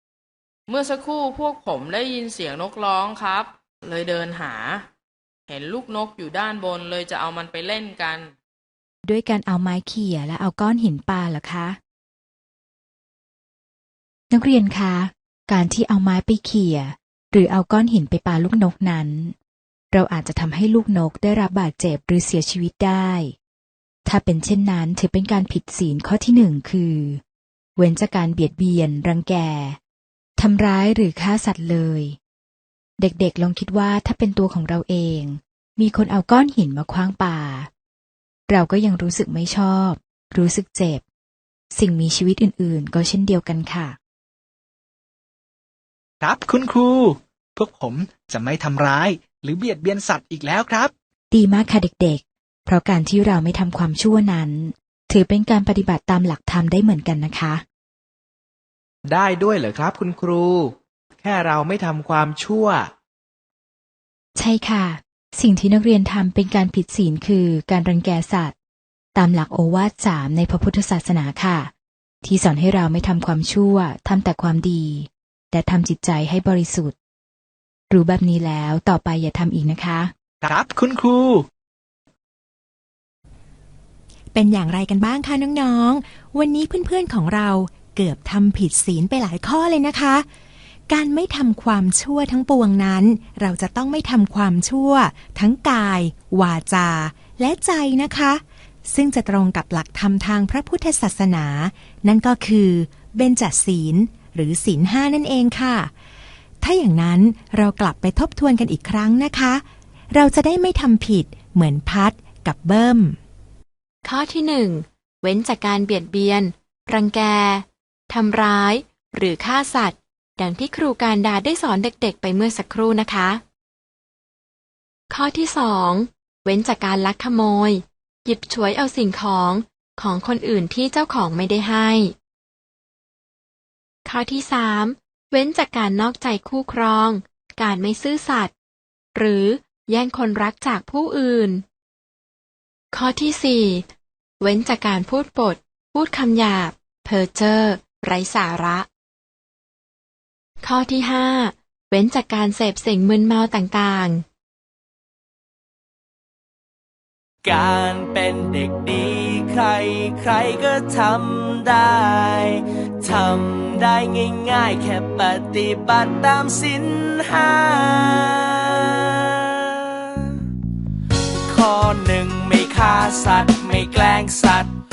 เมื่อสักครู่พวกผมได้ยินเสียงนกร้องครับ เลยเดินหา เห็นลูกนกอยู่ด้านบนเลยจะเอามันไปเล่นกัน ด้วยการเอาไม้เขี่ยและเอาก้อนหินปาเหรอคะ นักเรียนคะ การที่เอาไม้ไปเขี่ย หรือเอาก้อนหินไปปาลูกนกนั้น เราอาจจะทำให้ลูกนกได้รับบาดเจ็บหรือเสียชีวิตได้ ถ้าเป็นเช่นนั้นถือเป็นการผิดศีลข้อที่หนึ่งคือ เว้นจากการเบียดเบียน รังแกทำร้ายหรือฆ่าสัตว์เลย เด็กๆลองคิดว่าถ้าเป็นตัวของเราเอง มีคนเอาก้อนหินมาคว้างป่า เราก็ยังรู้สึกไม่ชอบ รู้สึกเจ็บ สิ่งมีชีวิตอื่นๆ ก็เช่นเดียวกันค่ะ ครับ คุณครู พวกผมจะไม่ทำร้าย หรือเบียดเบียนสัตว์อีกแล้วครับ ดีมากค่ะเด็กๆ เพราะการที่เราไม่ทำความชั่วนั้น ถือเป็นการปฏิบัติตามหลักธรรมได้เหมือนกันนะคะ ได้ด้วยเหรอครับ คุณครู แค่เราไม่ทำความชั่ว ใช่ค่ะ สิ่งที่นักเรียนทำเป็นการผิดศีลคือการรังแกสัตว์ ตามหลักโอวาทสามในพระพุทธศาสนาค่ะ ที่สอนให้เราไม่ทำความชั่วทำแต่ความดี แต่ทำจิตใจให้บริสุทธิ์ รู้แบบนี้แล้วต่อไปอย่าทำอีกนะคะ ครับคุณครู เป็นอย่างไรกันบ้างคะน้องๆ วันนี้เพื่อนๆของเราเกือบทำผิดศีลไปหลายข้อเลยนะคะ การไม่ทำความชั่วทั้งปวงนั้น เราจะต้องไม่ทำความชั่ว ทั้งกาย วาจา และใจนะคะ ซึ่งจะตรงกับหลักธรรมทางพระพุทธศาสนา นั่นก็คือเบญจศีล หรือศีลห้านั่นเองค่ะ ถ้าอย่างนั้นเรากลับไปทบทวนกันอีกครั้งนะคะ เราจะได้ไม่ทำผิดเหมือนพัดกับเบิ้ม ข้อที่หนึ่งเว้นจากการเบียดเบียน รังแกทำร้าย หรือฆ่าสัตว์ ดังที่ครูการดาได้สอนเด็กๆ ไปเมื่อสักครู่นะคะ ข้อที่สองเว้นจากการลักขโมย หยิบฉวยเอาสิ่งของของคนอื่นที่เจ้าของไม่ได้ให้ ข้อที่สามเว้นจากการนอกใจคู่ครอง การไม่ซื่อสัตย์หรือแย่งคนรักจากผู้อื่น ข้อที่สี่เว้นจากการพูดปด พูดคำหยาบ เพ้อเจ้อไร้สาระ ข้อที่ห้าเว้นจากการเสพสิ่งมึนเมาต่างๆ การเป็นเด็กดีใครใครก็ทำได้ ทำได้ง่ายๆ แค่ปฏิบัติตามสินห้าข้อหนึ่งไม่ฆ่าสัตว์ ไม่แกล้งสัตว์